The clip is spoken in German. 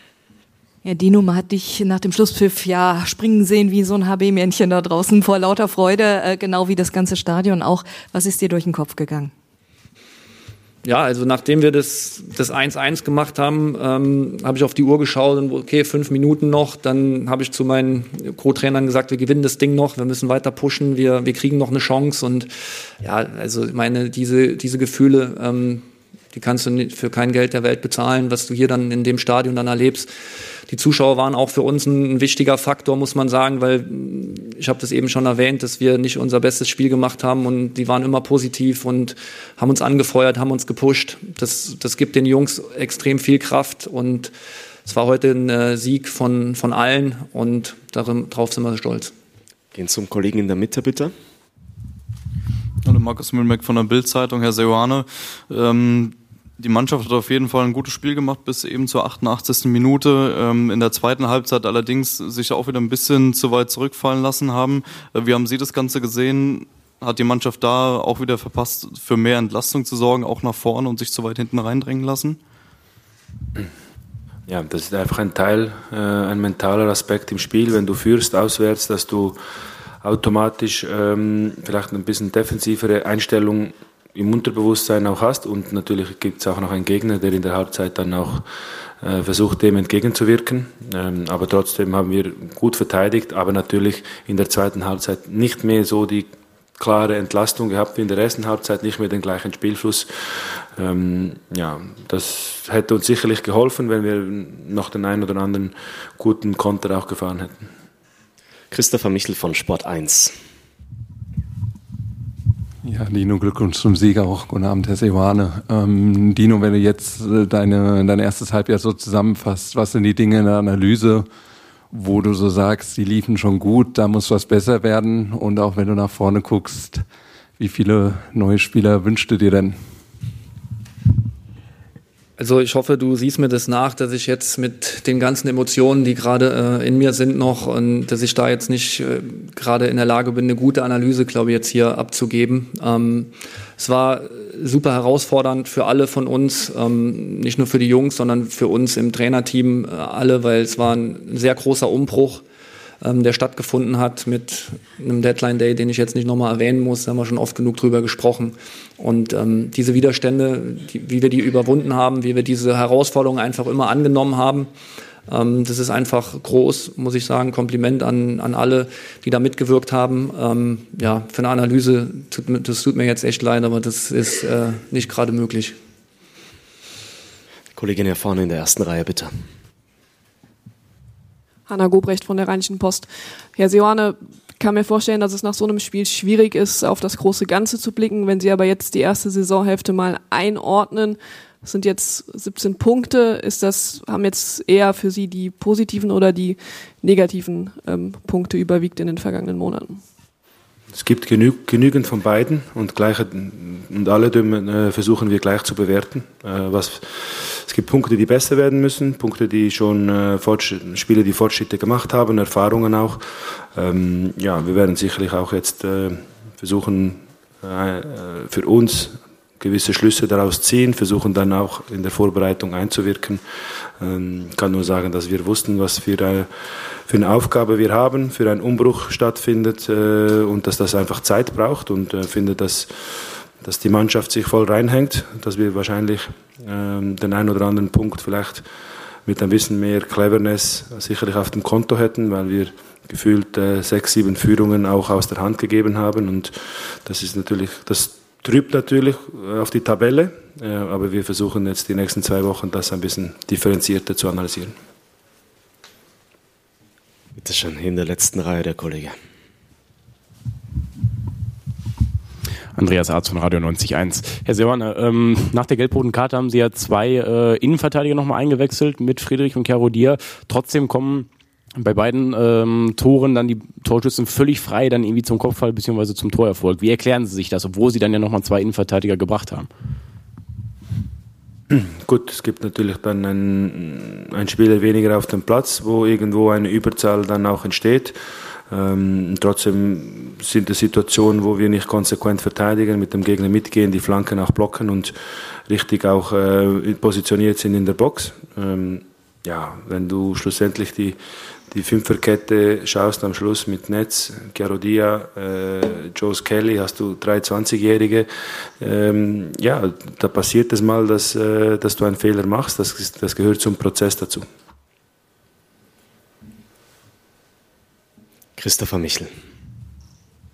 Ja, Dino, man hat dich nach dem Schlusspfiff ja springen sehen wie so ein HB-Männchen da draußen vor lauter Freude, äh, genau wie das ganze Stadion auch. Was ist dir durch den Kopf gegangen? Ja, also nachdem wir das das 1-1 gemacht haben, ähm, habe ich auf die Uhr geschaut und okay, fünf Minuten noch. Dann habe ich zu meinen Co-Trainern gesagt, wir gewinnen das Ding noch, wir müssen weiter pushen, wir, wir kriegen noch eine Chance. Und ja, also meine, diese, diese Gefühle, ähm, die kannst du für kein Geld der Welt bezahlen, was du hier dann in dem Stadion dann erlebst. Die Zuschauer waren auch für uns ein, wichtiger Faktor, muss man sagen, weil ich habe das eben schon erwähnt, dass wir nicht unser bestes Spiel gemacht haben und die waren immer positiv und haben uns angefeuert, haben uns gepusht. Das, das gibt den Jungs extrem viel Kraft und es war heute ein äh, Sieg von, von allen und darauf sind wir stolz. Gehen zum Kollegen in der Mitte, bitte. Hallo, Markus Mühlmeck von der Bild-Zeitung, Herr Seoane. Ähm, die Mannschaft hat auf jeden Fall ein gutes Spiel gemacht bis eben zur 88. Minute. Ähm, in der zweiten Halbzeit allerdings sich auch wieder ein bisschen zu weit zurückfallen lassen haben. Äh, wie haben Sie das Ganze gesehen? Hat die Mannschaft da auch wieder verpasst, für mehr Entlastung zu sorgen, auch nach vorne und sich zu weit hinten reindrängen lassen? Ja, das ist einfach ein Teil, äh, ein mentaler Aspekt im Spiel, wenn du führst auswärts, dass du automatisch ähm, vielleicht ein bisschen defensivere Einstellung im Unterbewusstsein auch hast. Und natürlich gibt es auch noch einen Gegner, der in der Halbzeit dann auch äh, versucht, dem entgegenzuwirken. Ähm, aber trotzdem haben wir gut verteidigt, aber natürlich in der zweiten Halbzeit nicht mehr so die klare Entlastung gehabt wie in der ersten Halbzeit, nicht mehr den gleichen Spielfluss. Ähm, ja, das hätte uns sicherlich geholfen, wenn wir noch den einen oder anderen guten Konter auch gefahren hätten. Christopher Michel von Sport 1. Ja, Dino, Glückwunsch zum Sieger auch. Guten Abend, Herr Seoane. Ähm, Dino, wenn du jetzt äh, deine, dein erstes Halbjahr so zusammenfasst, was sind die Dinge in der Analyse, wo du so sagst, die liefen schon gut, da muss was besser werden? Und auch wenn du nach vorne guckst, wie viele neue Spieler wünschst du dir denn? Also ich hoffe, du siehst mir das nach, dass ich jetzt mit den ganzen Emotionen, die gerade äh, in mir sind noch und dass ich da jetzt nicht äh, gerade in der Lage bin, eine gute Analyse, glaube ich, jetzt hier abzugeben. Ähm, es war super herausfordernd für alle von uns, ähm, nicht nur für die Jungs, sondern für uns im Trainerteam äh, alle, weil es war ein sehr großer Umbruch ähm, der stattgefunden hat mit einem Deadline Day, den ich jetzt nicht nochmal erwähnen muss, da haben wir schon oft genug drüber gesprochen. Und ähm, diese Widerstände, die, wie wir die überwunden haben, wie wir diese Herausforderungen einfach immer angenommen haben, ähm, das ist einfach groß, muss ich sagen. Kompliment an, an alle, die da mitgewirkt haben. Ähm, ja, für eine Analyse, tut, das tut mir jetzt echt leid, aber das ist äh, nicht gerade möglich. Kollegin hier vorne in der ersten Reihe, bitte. Hanna Gobrecht von der Rheinischen Post. Herr Seoane, kann mir vorstellen, dass es nach so einem Spiel schwierig ist, auf das große Ganze zu blicken. Wenn Sie aber jetzt die erste Saisonhälfte mal einordnen, das sind jetzt 17 Punkte. Ist das, haben jetzt eher für Sie die positiven oder die negativen ähm, Punkte überwiegt in den vergangenen Monaten? Es gibt genü genügend von beiden und, gleich, und alle äh, versuchen wir gleich zu bewerten. Äh, was, es gibt Punkte, die besser werden müssen, Punkte, die schon äh, Spiele, die Fortschritte gemacht haben, Erfahrungen auch. Ähm, ja, wir werden sicherlich auch jetzt äh, versuchen, äh, für uns gewisse Schlüsse daraus ziehen, versuchen dann auch in der Vorbereitung einzuwirken. Ähm, ich kann nur sagen, dass wir wussten, was für eine, für eine Aufgabe wir haben, für einen Umbruch stattfindet äh, und dass das einfach Zeit braucht und äh, finde, dass, dass die Mannschaft sich voll reinhängt, dass wir wahrscheinlich ähm, den einen oder anderen Punkt vielleicht mit ein bisschen mehr Cleverness sicherlich auf dem Konto hätten, weil wir gefühlt äh, sechs, sieben Führungen auch aus der Hand gegeben haben und das ist natürlich, das trübt natürlich äh, auf die Tabelle, äh, aber wir versuchen jetzt die nächsten zwei Wochen das ein bisschen differenzierter zu analysieren. Bitte schön, in der letzten Reihe der Kollege. Andreas Arzt von Radio 90.1. Herr Seoane, ähm, nach der gelb-roten Karte haben Sie ja zwei äh, Innenverteidiger nochmal eingewechselt mit Friedrich und Kerodier. Trotzdem kommen bei beiden ähm, Toren dann die Torschützen völlig frei dann irgendwie zum Kopfball bzw. zum Torerfolg. Wie erklären Sie sich das, obwohl Sie dann ja nochmal zwei Innenverteidiger gebracht haben? Gut, es gibt natürlich dann einen, einen Spieler weniger auf dem Platz, wo irgendwo eine Überzahl dann auch entsteht. Ähm, trotzdem sind es Situationen, wo wir nicht konsequent verteidigen, mit dem Gegner mitgehen, die Flanken auch blocken und richtig auch äh, positioniert sind in der Box. Ähm, ja, wenn du schlussendlich die die Fünferkette schaust am Schluss mit Netz, Garodia, äh, Joe Kelly, hast du drei 20-Jährige. Ähm, ja, da passiert es mal, dass, äh, dass du einen Fehler machst. Das, das gehört zum Prozess dazu. Christopher Michel.